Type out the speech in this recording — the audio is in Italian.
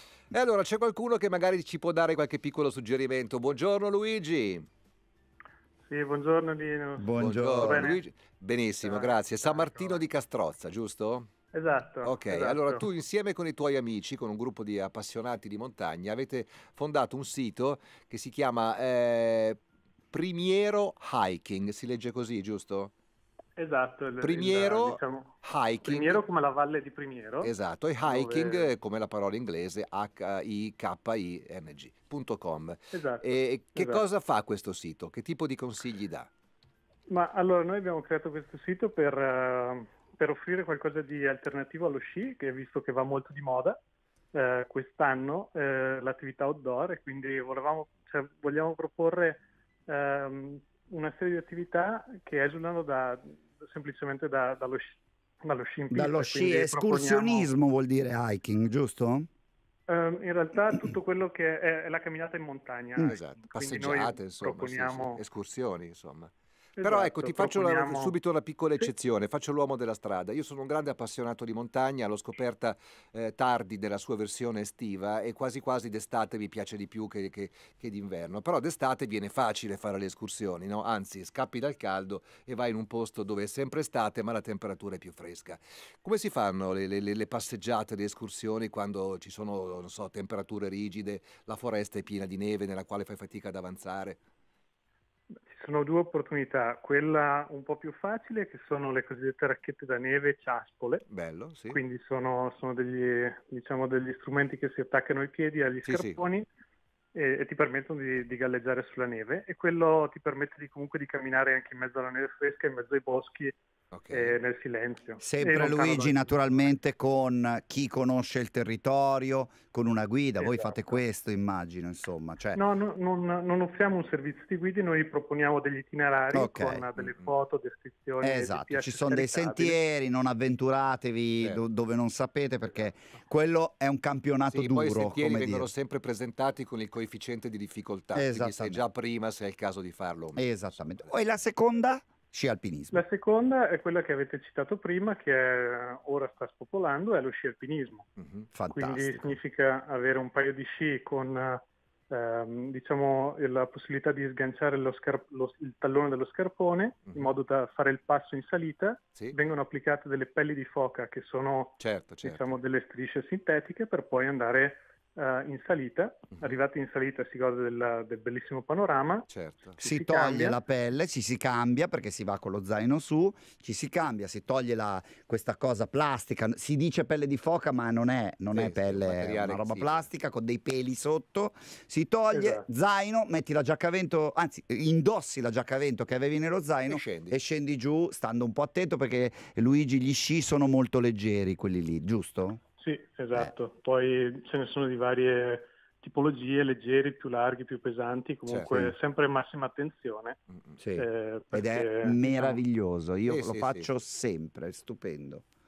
E allora c'è qualcuno che magari ci può dare qualche piccolo suggerimento. Buongiorno Luigi. Sì, buongiorno Lino. buongiorno. Bene. Luigi. Benissimo, Ah, grazie. San ecco. Martino di Castrozza, giusto? Esatto. Ok, esatto. allora tu insieme con i tuoi amici, con un gruppo di appassionati di montagna, avete fondato un sito che si chiama eh, Primiero Hiking, si legge così, giusto? Esatto. il- Primiero il, diciamo, Hiking. Primiero come la valle di Primiero. Esatto, e hiking dove- eh, come la parola inglese H-I-K-I-N-G.com. Esatto. E che esatto. cosa fa questo sito? Che tipo di consigli dà? Ma allora noi abbiamo creato questo sito per, eh, per offrire qualcosa di alternativo allo sci, che visto che va molto di moda eh, quest'anno, eh, l'attività outdoor, e quindi volevamo, cioè, vogliamo proporre ehm, una serie di attività che esulano da, semplicemente da- dallo sci. Dallo sci, dallo sci escursionismo vuol dire hiking, giusto? proponiamo, ehm, in realtà tutto quello che è, è la camminata in montagna. Mm. Esatto, Quindi noi passeggiate, insomma, sì, sì, proponiamo- escursioni, insomma. Esatto, Però ecco, ti faccio proponiamo- subito una piccola Sì. eccezione, faccio l'uomo della strada. Io sono un grande appassionato di montagna, l'ho scoperta eh, tardi nella sua versione estiva e quasi quasi d'estate mi piace di più che, che- che d'inverno. Però d'estate viene facile fare le escursioni, no? Anzi, scappi dal caldo e vai in un posto dove è sempre estate ma la temperatura è più fresca. Come si fanno le, le- le- le passeggiate, le escursioni quando ci sono, non so, temperature rigide, la foresta è piena di neve nella quale fai fatica ad avanzare? Ci sono due opportunità, quella un po' più facile che sono le cosiddette racchette da neve ciaspole, Bello, sì. quindi sono, sono degli, diciamo, degli strumenti che si attaccano ai piedi, agli Sì, sì. scarponi e, e ti permettono di, di galleggiare sulla neve e quello ti permette di, comunque di camminare anche in mezzo alla neve fresca, in mezzo ai boschi Ok. e nel silenzio. Sempre Luigi, naturalmente con chi conosce il territorio, con una guida. Voi Esatto. fate questo, immagino, insomma. Cioè, No, no, non, non offriamo un servizio di guidi, noi proponiamo degli itinerari Ok. con delle foto, descrizioni. Esatto, ci sono dei sentieri, non avventuratevi Certo. do- dove non sapete perché Esatto. quello è un campionato Sì, poi i duro, sentieri come vengono dire. sempre presentati con il coefficiente di difficoltà, quindi sai già prima se è il caso di farlo. Esattamente. E la seconda? Sci alpinismo. La seconda è quella che avete citato prima, che è- ora sta spopolando, è lo sci alpinismo. Mhm. Quindi significa avere un paio di sci con ehm, diciamo, la possibilità di sganciare lo scar- lo- il tallone dello scarpone Mhm. in modo da fare il passo in salita. Sì, Vengono applicate delle pelli di foca che sono certo, certo. diciamo, delle strisce sintetiche per poi andare eh, in salita. Mhm. Arrivati in salita si gode del, del bellissimo panorama. certo. Si, si toglie cambia. la pelle, ci si cambia perché si va con lo zaino su, ci si cambia, si toglie la- questa cosa plastica, si dice pelle di foca ma non è, non Sì, è pelle, è una roba sì. plastica con dei peli sotto, si toglie, Esatto. zaino, metti la giacca a vento, anzi indossi la giacca a vento che avevi nello zaino E scendi. e scendi giù stando un po' attento perché Luigi gli sci sono molto leggeri quelli lì, giusto? Sì, esatto. Poi ce ne sono di varie tipologie, leggeri, più larghi, più pesanti, comunque Certo. sempre massima attenzione. Mm, mm. Sì. eh, Ed perché, è diciamo- meraviglioso, io Sì, lo sì, faccio sempre, è stupendo.